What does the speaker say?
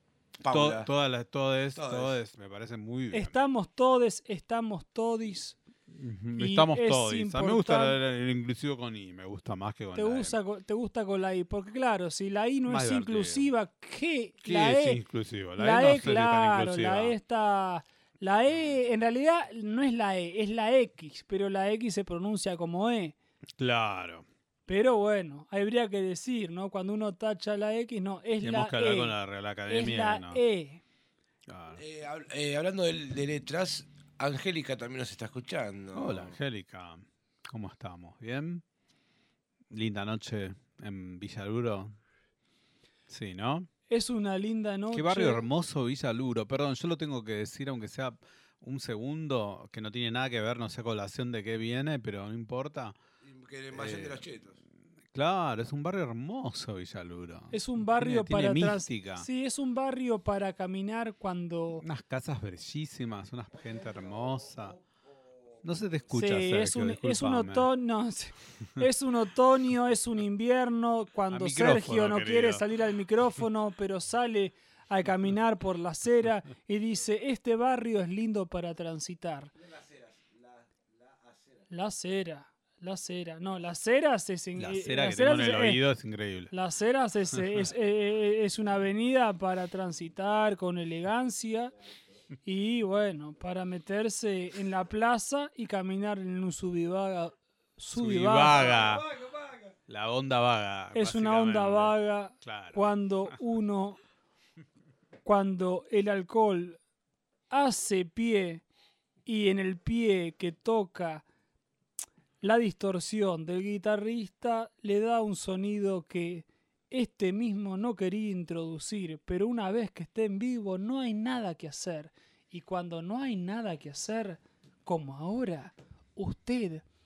To- Paula. todas las, todes, Todes. todes, me parece muy bien. Estamos todes, estamos todis. Estamos es todos. A mí me gusta el, el inclusivo con I, me gusta más que con Te la gusta, co- te gusta con la I, porque claro, si la I no Más es divertido. inclusiva, ¿qué? ¿Qué la es E, inclusivo? La, la E no E, tan claro, inclusiva. la E está... La E en realidad no es la E, es la X, pero la X se pronuncia como E. Claro. Pero bueno, habría que decir, ¿no? Cuando uno tacha la X, no, es Tenemos la que hablar E. con la Real es Academia. la ¿no? E. Claro. Eh, hab- eh, hablando de, de letras, Angélica también nos está escuchando. Hola, Angélica. ¿Cómo estamos? ¿Bien? Linda noche en Villaluro. Sí, ¿no? Es una linda noche. Qué barrio hermoso Villaluro. Perdón, yo lo tengo que decir, aunque sea un segundo, que no tiene nada que ver, no sé colación de qué viene, pero no importa. Que el Mayón de Eh, los chetos. Claro, es un barrio hermoso Villaluro. Es un barrio Tiene- para tiene mística. Sí, es un barrio para caminar cuando Unas casas bellísimas, una gente hermosa. No se te escucha, Sí, Sergio, es un, es un otoño, es un otoño, es un invierno, cuando Sergio no quiere salir al micrófono, pero sale a caminar por la acera y dice, este barrio es lindo para transitar. La acera, la acera. No, la acera es... en- La eh, cera que las tengo en el es- eh, oído es increíble. Las Heras es, es, eh, es una avenida para transitar con elegancia y bueno, para meterse en la plaza y caminar en un subivaga. subivaga. La onda vaga. Es una onda vaga Claro. cuando uno, cuando el alcohol hace pie y en el pie que toca la distorsión del guitarrista le da un sonido que este mismo no quería introducir, pero una vez que esté en vivo no hay nada que hacer. Y cuando no hay nada que hacer, como ahora, usted